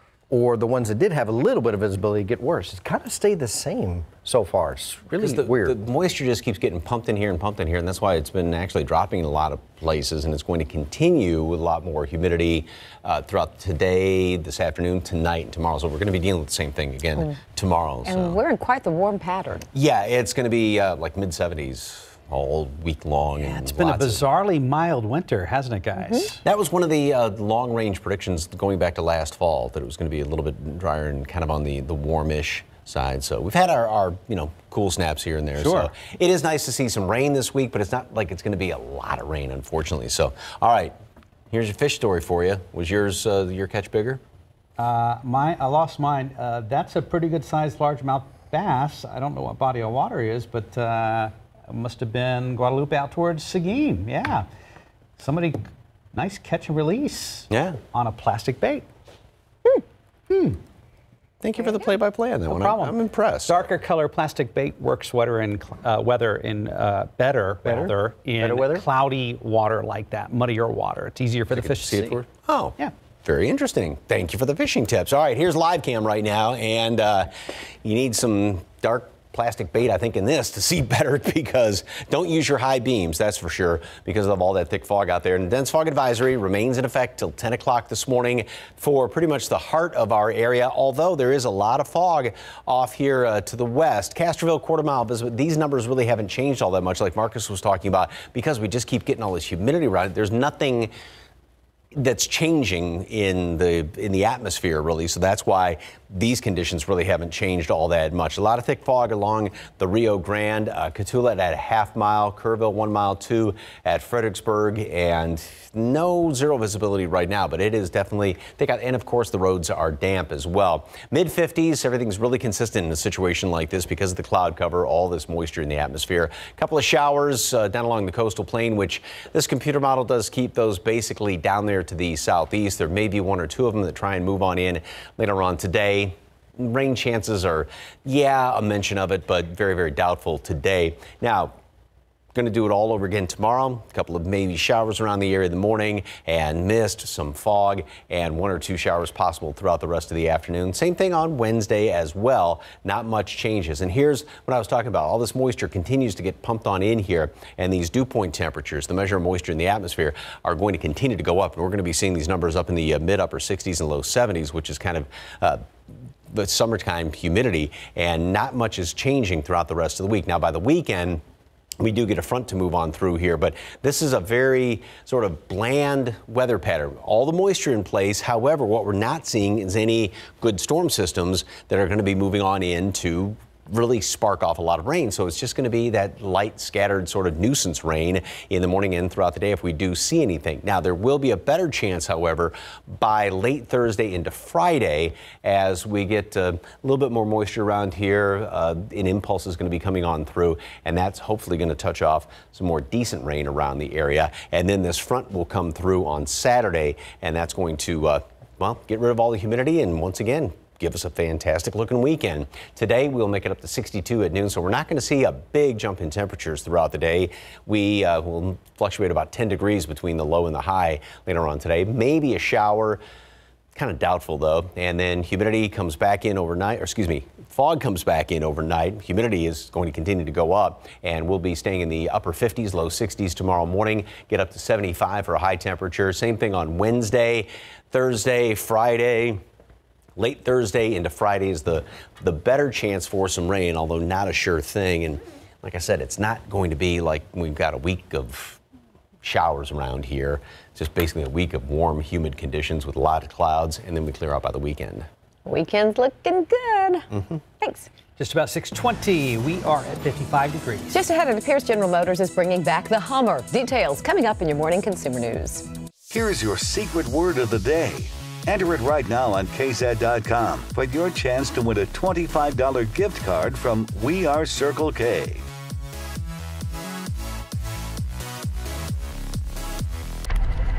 or the ones that did have a little bit of visibility get worse. It's kind of stayed the same so far. It's really 'Cause the, weird. The moisture just keeps getting pumped in here and pumped in here, and that's why it's been actually dropping in a lot of places, and it's going to continue with a lot more humidity uh, throughout today, this afternoon, tonight, and tomorrow. So we're going to be dealing with the same thing again Mm. tomorrow. And so. we're in quite the warm pattern. Yeah, it's going to be uh, like mid 70s all week long. and It's been a lots of- bizarrely mild winter, hasn't it, guys? Mm-hmm. That was one of the uh, long range predictions going back to last fall that it was going to be a little bit drier and kind of on the, the warmish side. So we've had our, our you know cool snaps here and there. Sure. So it is nice to see some rain this week, but it's not like it's going to be a lot of rain, unfortunately. So all right, here's your fish story for you. Was yours uh, your catch bigger? Uh, my, I lost mine. Uh, that's a pretty good sized largemouth bass. I don't know what body of water he is, but uh, it must have been Guadalupe out towards Seguin. Yeah. Somebody, nice catch and release. Yeah. On a plastic bait. Thank you for the play-by-play on that No one. problem. I'm, I'm impressed. Darker color plastic bait works weather in uh, weather in uh, better, Better? rather, in Better weather? cloudy water like that, muddier water. It's easier for the fish to see see. it for? Oh, yeah. Very interesting. Thank you for the fishing tips. All right, here's live cam right now, and uh, you need some dark plastic bait, I think, in this to see better because don't use your high beams, that's for sure, because of all that thick fog out there. And dense fog advisory remains in effect till 10 o'clock this morning for pretty much the heart of our area, although there is a lot of fog off here uh, to the west. Castroville, quarter mile, but these numbers really haven't changed all that much, like Marcus was talking about, because we just keep getting all this humidity it. There's nothing that's changing in the in the atmosphere really. So that's why these conditions really haven't changed all that much. A lot of thick fog along the rio grande uh, Cotulla at a half mile kerrville one mile two at fredericksburg and no zero visibility right now but it is definitely thick out. And of course the roads are damp as well. Mid 50s everything's really consistent in a situation like this because of the cloud cover all this moisture in the atmosphere. A couple of showers uh, down along the coastal plain which this computer model does keep those basically down there to the southeast. There may be one or two of them that try and move on in later on today. Rain chances are, yeah, a mention of it, but very, very doubtful today. Now, Going to do it all over again tomorrow. A couple of maybe showers around the area in the morning and mist, some fog, and one or two showers possible throughout the rest of the afternoon. Same thing on Wednesday as well. Not much changes. And here's what I was talking about. All this moisture continues to get pumped on in here, and these dew point temperatures, the measure of moisture in the atmosphere, are going to continue to go up. And we're going to be seeing these numbers up in the uh, mid upper 60s and low 70s, which is kind of uh, the summertime humidity, and not much is changing throughout the rest of the week. Now, by the weekend, we do get a front to move on through here, but this is a very sort of bland weather pattern. All the moisture in place. However, what we're not seeing is any good storm systems that are going to be moving on into really spark off a lot of rain. So it's just going to be that light scattered sort of nuisance rain in the morning and throughout the day if we do see anything. Now there will be a better chance, however, by late Thursday into Friday as we get uh, a little bit more moisture around here. Uh, an impulse is going to be coming on through and that's hopefully going to touch off some more decent rain around the area. And then this front will come through on Saturday and that's going to uh, well, get rid of all the humidity and once again give us a fantastic looking weekend. Today we'll make it up to 62 at noon, so we're not going to see a big jump in temperatures throughout the day. We uh, will fluctuate about 10 degrees between the low and the high later on today. Maybe a shower. Kind of doubtful though. And then humidity comes back in overnight, or excuse me, fog comes back in overnight. Humidity is going to continue to go up, and we'll be staying in the upper 50s, low 60s tomorrow morning. Get up to 75 for a high temperature. Same thing on Wednesday, Thursday, Friday late Thursday into Friday is the, the better chance for some rain, although not a sure thing. And like I said, it's not going to be like we've got a week of showers around here. It's just basically a week of warm, humid conditions with a lot of clouds, and then we clear out by the weekend. Weekend's looking good. Mm-hmm. Thanks. Just about 620. We are at 55 degrees. Just ahead, of it appears General Motors is bringing back the Hummer. Details coming up in your morning consumer news. Here's your secret word of the day. Enter it right now on KSAT.com for your chance to win a $25 gift card from We Are Circle K.